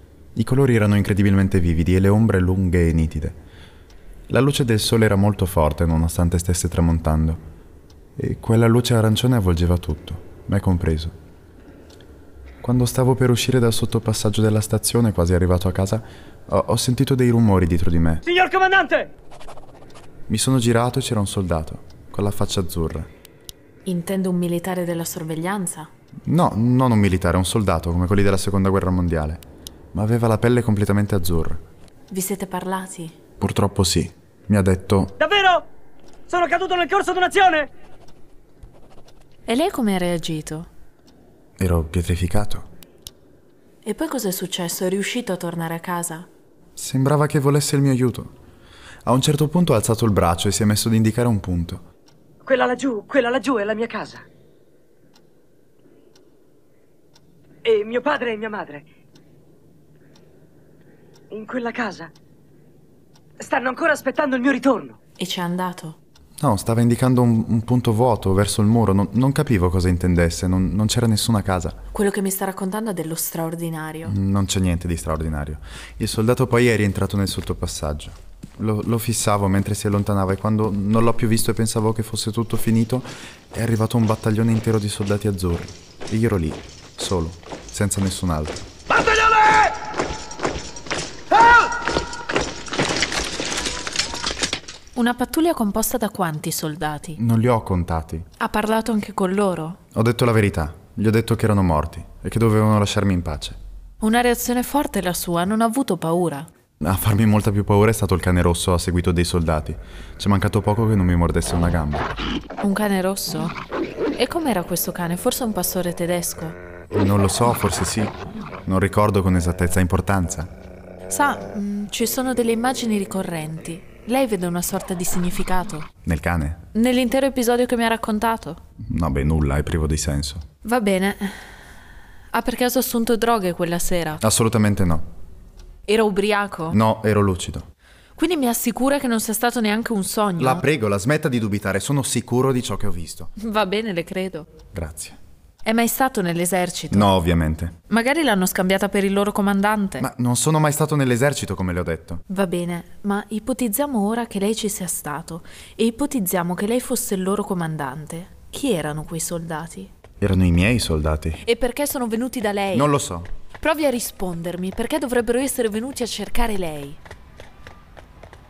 I colori erano incredibilmente vividi e le ombre lunghe e nitide. La luce del sole era molto forte nonostante stesse tramontando, e quella luce arancione avvolgeva tutto, me compreso. Quando stavo per uscire dal sottopassaggio della stazione, quasi arrivato a casa, ho, ho sentito dei rumori dietro di me. Signor comandante! Mi sono girato e c'era un soldato, con la faccia azzurra. Intendo un militare della sorveglianza? No, non un militare, un soldato, come quelli della seconda guerra mondiale. Ma aveva la pelle completamente azzurra. Vi siete parlati? Purtroppo sì. Mi ha detto, Davvero? Sono caduto nel corso di un'azione! E lei come ha reagito? ero pietrificato. E poi cos'è successo? È riuscito a tornare a casa? Sembrava che volesse il mio aiuto. A un certo punto ha alzato il braccio e si è messo ad indicare un punto. Quella laggiù, quella laggiù è la mia casa. E mio padre e mia madre. In quella casa. Stanno ancora aspettando il mio ritorno. E c'è andato? No, stava indicando un, un punto vuoto verso il muro, non, non capivo cosa intendesse, non, non c'era nessuna casa. Quello che mi sta raccontando è dello straordinario. Non c'è niente di straordinario. Il soldato poi è rientrato nel sottopassaggio. Lo, lo fissavo mentre si allontanava e quando non l'ho più visto e pensavo che fosse tutto finito, è arrivato un battaglione intero di soldati azzurri. E io ero lì, solo, senza nessun altro. Una pattuglia composta da quanti soldati? Non li ho contati. Ha parlato anche con loro? Ho detto la verità, gli ho detto che erano morti e che dovevano lasciarmi in pace. Una reazione forte la sua, non ha avuto paura. A farmi molta più paura è stato il cane rosso a seguito dei soldati. C'è mancato poco che non mi mordesse una gamba. Un cane rosso? E com'era questo cane? Forse un pastore tedesco? Non lo so, forse sì. Non ricordo con esattezza importanza. Sa, mh, ci sono delle immagini ricorrenti. Lei vede una sorta di significato. Nel cane? Nell'intero episodio che mi ha raccontato? No, beh, nulla, è privo di senso. Va bene. Ah, Ha per caso assunto droghe quella sera? Assolutamente no. Era ubriaco? No, ero lucido. Quindi mi assicura che non sia stato neanche un sogno? La prego, la smetta di dubitare, sono sicuro di ciò che ho visto. Va bene, le credo. Grazie. È mai stato nell'esercito? No, ovviamente. Magari l'hanno scambiata per il loro comandante. Ma non sono mai stato nell'esercito, come le ho detto. Va bene, ma ipotizziamo ora che lei ci sia stato e ipotizziamo che lei fosse il loro comandante. Chi erano quei soldati? Erano i miei soldati. E perché sono venuti da lei? Non lo so. Provi a rispondermi, perché dovrebbero essere venuti a cercare lei?